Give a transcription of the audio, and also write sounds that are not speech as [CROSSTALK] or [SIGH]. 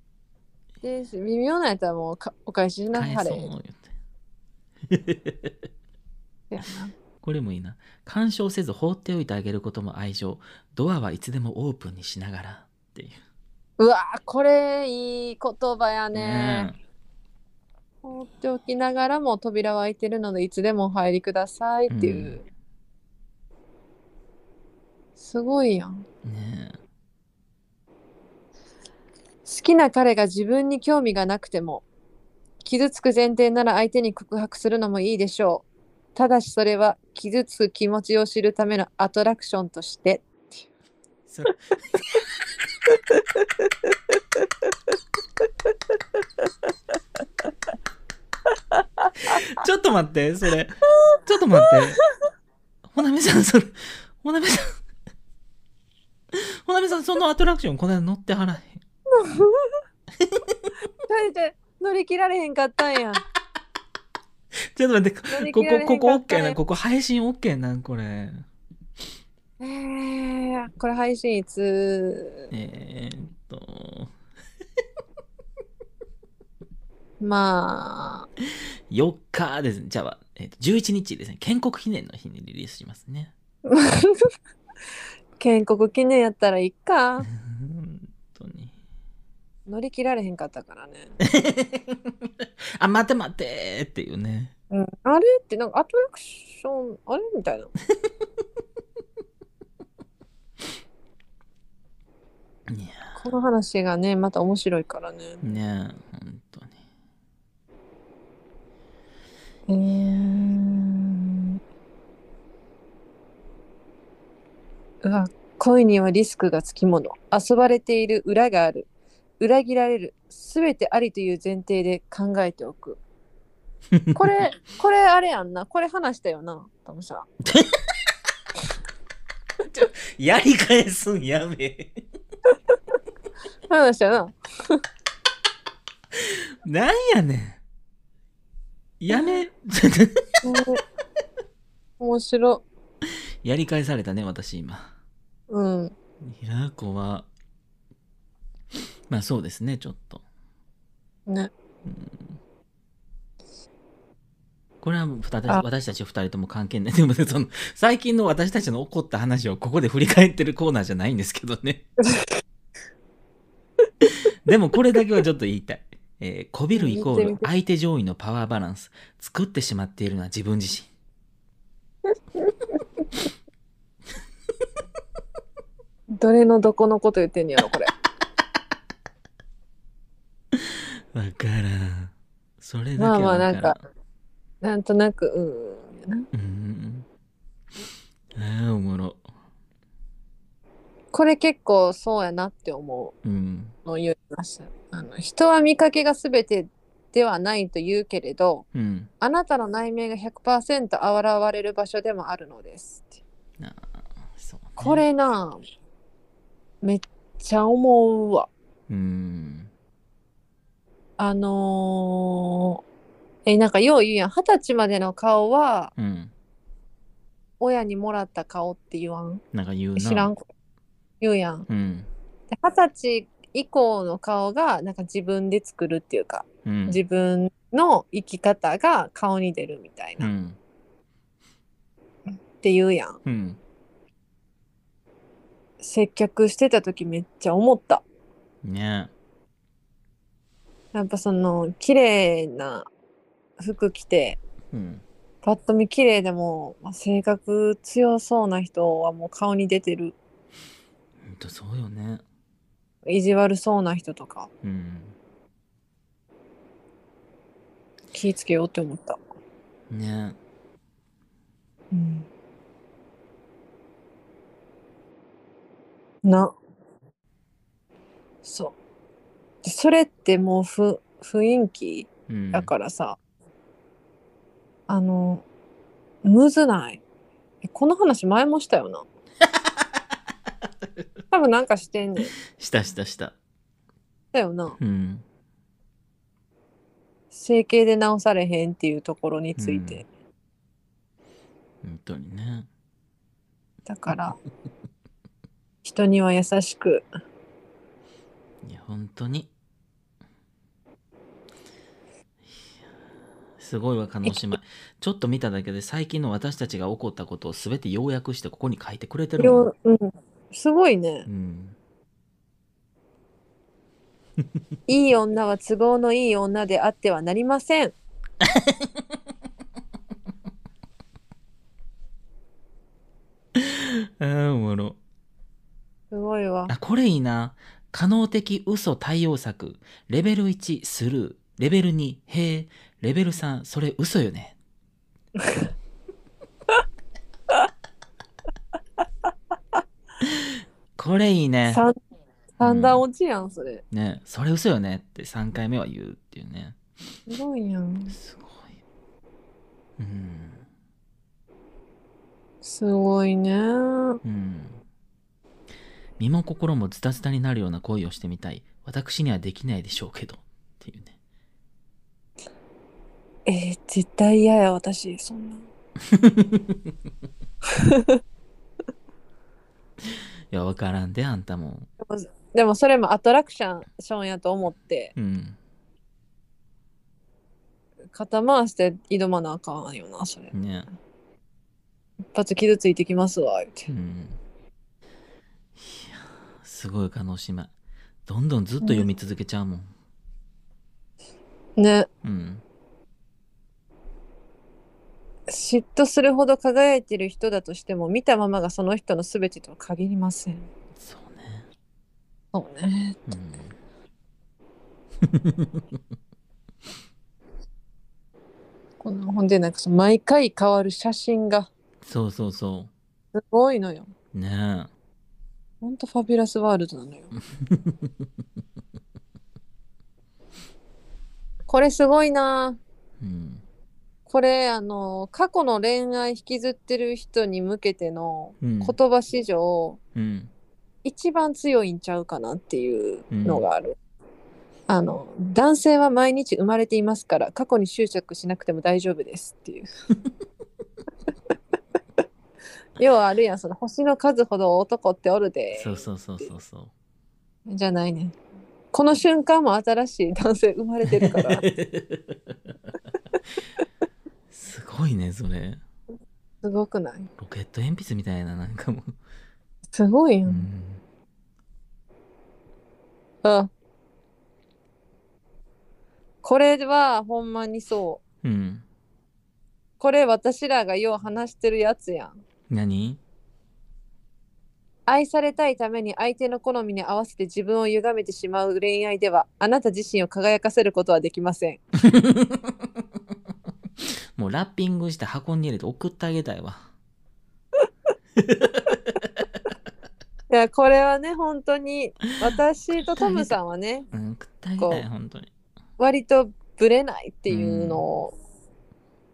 で微妙なやつはもうかお返ししな返はそうれ言って。やな [LAUGHS] これもいいな。干渉せず放っておいてあげることも愛情。ドアはいつでもオープンにしながらっていう。うわーこれいい言葉やねえ放っておきながらも扉は開いてるのでいつでもお入りくださいっていう、うんすごいやんね好きな彼が自分に興味がなくても傷つく前提なら相手に告白するのもいいでしょうただしそれは傷つく気持ちを知るためのアトラクションとしてえ。そ [LAUGHS] ちょっと待って、それ。ちょっと待って。ほなみさん、それ、ほなみさん。ほなみさん、そのアトラクション、この間乗ってはらへん。だって乗り切られへんかったんやんちょっと待って、乗 [LAUGHS] りこ切られへんかったんこ、ここ OK やな、ここ配信 OK な、これ。えー、これ配信いつえー、っと、まあ4日ですね。じゃあ、えーっと11日ですね。建国記念の日にリリースしますね。 [LAUGHS] 建国記念やったらいいか本当に。 [LAUGHS] 乗り切られへんかったからね、あ、待って待ってっていうね。うん、あれってなんかアトラクションあれみたいないやこの話がねまた面白いからねーねえ、本当に。えーうわ恋にはリスクがつきもの遊ばれている裏がある裏切られるすべてありという前提で考えておくこれこれあれやんなこれ話したよなタムさんやり返すんやべえ。話したよななんやねん。やめ。 [LAUGHS] えー面白やり返されたね、私今。うん平子は、まあそうですね、ちょっと。ねこれはふたあ私たち2人とも関係ない。でも、その、最近の私たちの起こった話をここで振り返ってるコーナーじゃないんですけど [LAUGHS] ね。でも、これだけはちょっと言いたい。えー、こびるイコール相手上位のパワーバランス。作ってしまっているのは自分自身。どれのどこのこと言ってんやろこれ [LAUGHS] わからん。それだけまはあまあわからん。なんかなんとなくうーんうんうんうん。ああ、おもろ。これ結構そうやなって思うん。うのを言いましたあの人は見かけが全てではないと言うけれどうん。あなたの内面が100%現れる場所でもあるのですってああ、そう、ね。こ。れなめっちゃ思うわうん。あのーえなんかよう言うやん二十歳までの顔はうん。親にもらった顔って言わんなんか言うな。知らん。言うやんうん。で二十歳以降の顔がなんか自分で作るっていうか、うん。自分の生き方が顔に出るみたいうなっん。て言うやん、うん。接客してた時めっちゃ思ったねやっぱその綺麗な服着てうん。パッと見綺麗でも、まあ性格強そうな人はもう顔に出てるほんとそうよね。意地悪そうな人とかうん。気ぃつけようって思った、ねうん、なそうでそれってもうふ雰囲気うん。だからさ、あのむずないえこの話前もしたよな多分なんかしてんねんしたしたした。だよなうん。整形で直されへんっていうところについて、本当にね。だから人には優しくいや、本当に。いやすごいわ、叶姉妹。ちょっと見ただけで最近の私たちが起こったことを全て要約してここに書いてくれてるもんよう、うん、すごいねうん。 [LAUGHS] いい女は都合のいい女であってはなりませんあーおもろ。すごいわあ、これいいな。可能的嘘対応策。レベル1、スルー。レベル2、へえ。レベル3、それ嘘よね。これいいね。三三段落ちやんそれねそれ嘘よねって3回目は言うっていうね。すごいやんすごい。うん。すごいねうん。身も心もズタズタになるような恋をしてみたい。私にはできないでしょうけど。っていうね。えー絶対嫌や私そんないや、わからんで、あんたも。でもそれもアトラクションションやと思ってうん。肩回して挑まなあかんよなそれね。一発傷ついてきますわ言うてうん。いや、すごい、鹿児島。どんどんずっと読み続けちゃうもん。ねうん。嫉妬するほど輝いてる人だとしても見たままがその人の全てとは限りませんそうね。そうねうん。 [LAUGHS] このほんでなんかその毎回変わる写真がそうそうそすごいのよう。ねほんとファビュラスワールドなのよ [LAUGHS] これすごいなうん。これあの過去の恋愛引きずってる人に向けてのうん。言葉史上、うん。一番強いんちゃうかなっていうのがある、あの男性は毎日生まれていますから過去に執着しなくても大丈夫ですっ [LAUGHS] ていう [LAUGHS] 要はあるやんその星の数ほど男っておるでそうそうそうそうそう。じゃないねこの瞬間も新しい男性生まれてるから [LAUGHS] すごいねそれすごくないロケット鉛筆みたいななんかもう、すごいよ、うん、うん、これはほんまにそううん、これ私らがよう話してるやつやん何愛されたいために相手の好みに合わせて自分を歪めてしまう恋愛ではあなた自身を輝かせることはできません [LAUGHS] もうラッピングして箱に入れて送ってあげたいわいやこれはね本当に私とトムさんはねうん送ってあげたいこう本当に割とブレないっていうのを